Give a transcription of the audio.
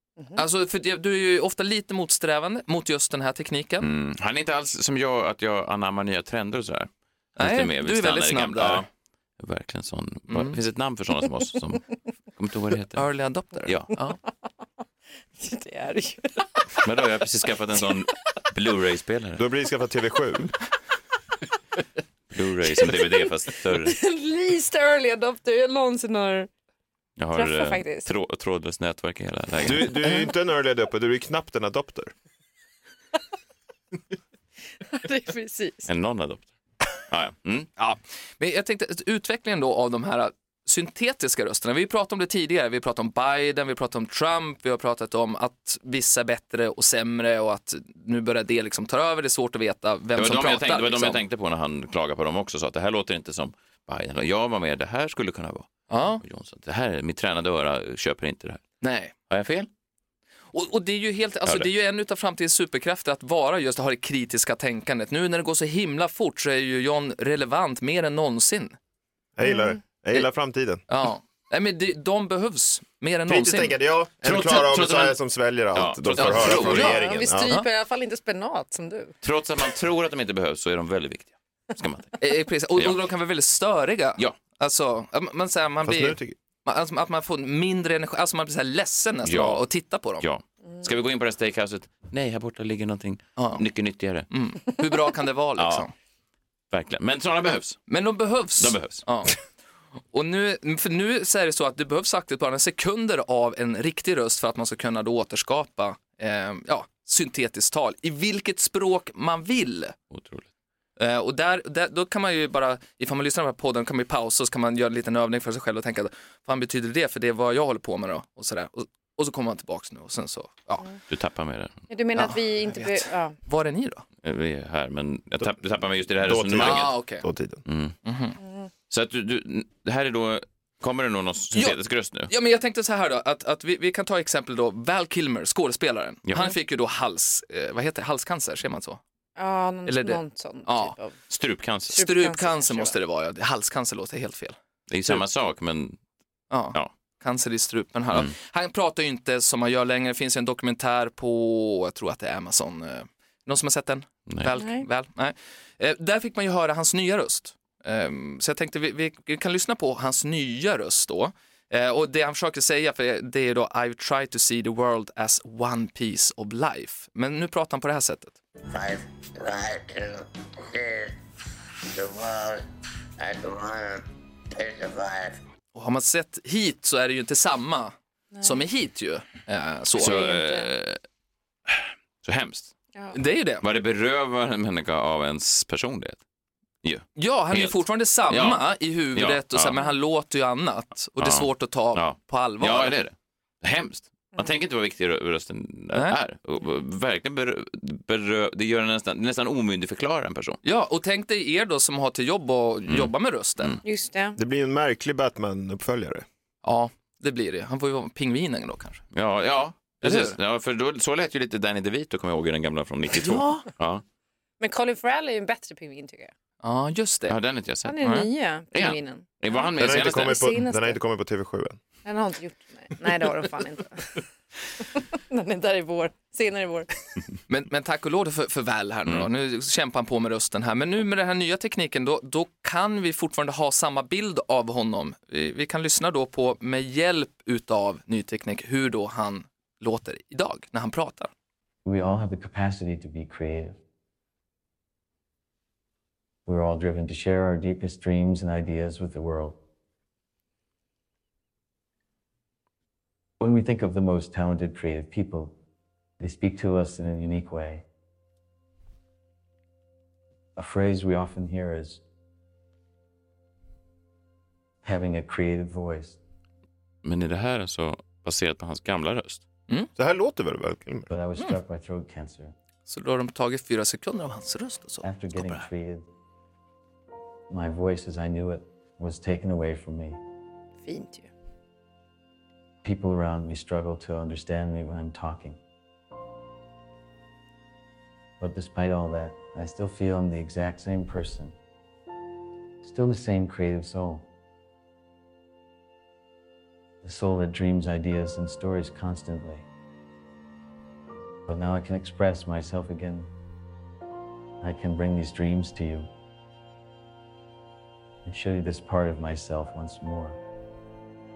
Alltså, för det- du är ju ofta lite motsträvande mot just den här tekniken. Mm. Han är inte alls som jag, att jag anammar nya trender och sådär. Nej, Lite mer vill du är stanna väldigt i det snabb gamla. där. Mm. Ja, jag är verkligen sån. Bara- Det finns ett namn för sådana som oss. Som... Kommer inte ihåg vad det heter. Early adopter? Ja. Ja. det är det ju. Men då har jag precis skaffat en sån Blu-ray-spelare. Då blir det skaffat TV7. Blu-ray som DVD fast större. Least early adopter jag någonsin har. Jag har Träffar eh, faktiskt. trå- trådlöst nätverk i hela Du, lägenheten. du är ju inte en early adopter, du är ju knappt en adopter. Det är precis. En non-adopter. Ah, ja. mm. Ja, men jag tänkte att utvecklingen då av de här syntetiska rösterna. Vi pratade om det tidigare. Vi pratade om Biden, vi pratade om Trump, vi har pratat om att vissa är bättre och sämre och att nu börjar det liksom ta över. Det är svårt att veta vem Det var, som de pratar. jag tänkte, det var de liksom. jag tänkte på när han klagade på dem också. Så att det här låter inte som Biden. Och jag var med, det här skulle kunna vara Ja, Johnson. Det här, mitt tränade öra köper inte det här. nej. Har jag fel? Och, och det är ju helt, alltså Ja, det det. är ju en utav framtidens superkrafter att vara just ha det kritiska tänkandet. Nu när det går så himla fort så är ju John relevant mer än någonsin. Jag gillar Mm. det. Jag gillar framtiden. Ja, nej men de, de behövs mer än Kritiskt någonsin. tänkande, ja. En Trots- klara trots att Messiah man- som sväljer Ja, allt de trots får att- höra från Ja, Ja, regeringen. vi stryper i alla fall inte spenat som du. Trots att man tror att de inte behövs så är de väldigt viktiga. Ska man tänka. Eh, precis. Och, Ja. och de kan vara väldigt störiga. Ja. Alltså, att man, så här, man Fast blir... nu tycker Man, alltså, att man får mindre energi, alltså man blir så här ledsen nästan Ja. av att titta på dem. Ja. Ska vi gå in på det här steakhouset? Nej, här borta ligger någonting Ja. mycket nyttigare. Mm. Hur bra kan det vara liksom? Ja. Verkligen. Men sådana behövs. Men de behövs. De behövs. Ja. Och nu, för nu så är det så att det behövs faktiskt bara sekunder av en riktig röst för att man ska kunna då återskapa eh, ja, syntetiskt tal i vilket språk man vill. Otroligt. Eh, och där, där, då kan man ju bara, ifall man lyssnar på den här podden kan man ju pausa och så kan man göra en liten övning för sig själv och tänka, vad fan betyder det för det är vad jag håller på med då? Och, sådär. och, och så kommer man tillbaks nu och sen så, ja. Du tappar mig där. Du menar Ja, att vi inte... jag vet. Be- ja. Var är ni då? Eh, Vi är här, men jag tapp, du tappar mig just i det här Då resonemanget. Mm. tiden. Ah, okej. jag. Dåtiden. Mhm. Så att du, du, det här är då, kommer det nog någon syntetisk röst nu? Ja, men jag tänkte så här då, att, att vi, vi kan ta exempel då, Val Kilmer, skådespelaren. Ja. Han fick ju då hals, eh, vad heter det, halscancer, ser man så? Ja, någon, Eller det. någon sån Ja. typ av... Strupcancer. Strup- Strupcancer kanske, Strupcancer måste det vara, ja. halscancer låter helt fel. Det är ju samma sak, men Ja. Ja. Mm. Cancer i strupen här. Han pratar ju inte som han gör längre, det finns ju en dokumentär på, jag tror att det är Amazon. eh, Någon som har sett den? Nej. Väl, Nej. Väl? Nej. Eh, där fick man ju höra hans nya röst. Ehm, så jag tänkte vi, vi kan lyssna på hans nya röst då. Eh, och det han försöker säga, för det är då I've tried to see the world as one piece of life. Men nu pratar han på det här sättet. I've tried to see the world and the world is alive. Och har man sett hit så är det ju inte samma som är hit ju. Eh, så. så, är det eh, så hemskt. Det är ju det. Vad det berövar en människa av ens personlighet. Ju. Ja, han är ju Helt. fortfarande samma Ja. i huvudet, Ja, och så här, ja. men han låter ju annat. Och det är Ja. svårt att ta Ja. på allvar. Ja, det är det. Hemskt. Man tänker inte vad viktig rö- rösten Nej. är. Och, och, verkligen berö, berö, det gör en nästan, det nästan omyndigförklarar en person. Ja, och tänk dig er då som har till jobb att Mm. jobba med rösten. Just det. Det blir en märklig Batman-uppföljare. Ja, det blir det. Han får ju vara pingvinen då kanske. Ja, ja Eller precis. Ja, för då, så lät ju lite Danny DeVito, kommer jag ihåg, i den gamla från 92. Ja. ja. Men Colin Farrell är ju en bättre pingvin tycker jag. Ja, just det. Ja, den har inte jag sett. Han är den Nej. nya Är han? pingvinen. Var han med i Den har, inte senaste? kommit på, Senaste. den har inte kommit på TV7 än. Den har inte gjort nej. Nej, det har de fan inte. den är där i vår. Senare i vår. Men, men tack och lov för, för väl här nu då. Mm. Nu kämpar han på med rösten här. Men nu med den här nya tekniken då, då kan vi fortfarande ha samma bild av honom. Vi, vi kan lyssna då på, med hjälp utav ny teknik, hur då han låter idag när han pratar. We all have the capacity to be creative. We're all driven to share our deepest dreams and ideas with the world. When we think of the most talented creative people, they speak to us in a unique way. A phrase we often hear is having a creative voice, Men är det här alltså baserat på hans gamla röst? Så här låter väl Val Kilmer? but I was struck by throat cancer. Så då har de tagit fyra sekunder av hans röst och så. After Stoppar getting det här. treated, my voice as I knew it was taken away from me. Fint ju. People around me struggle to understand me when I'm talking. But despite all that, I still feel I'm the exact same person, still the same creative soul. The soul that dreams ideas and stories constantly. But now I can express myself again. I can bring these dreams to you and show you this part of myself once more.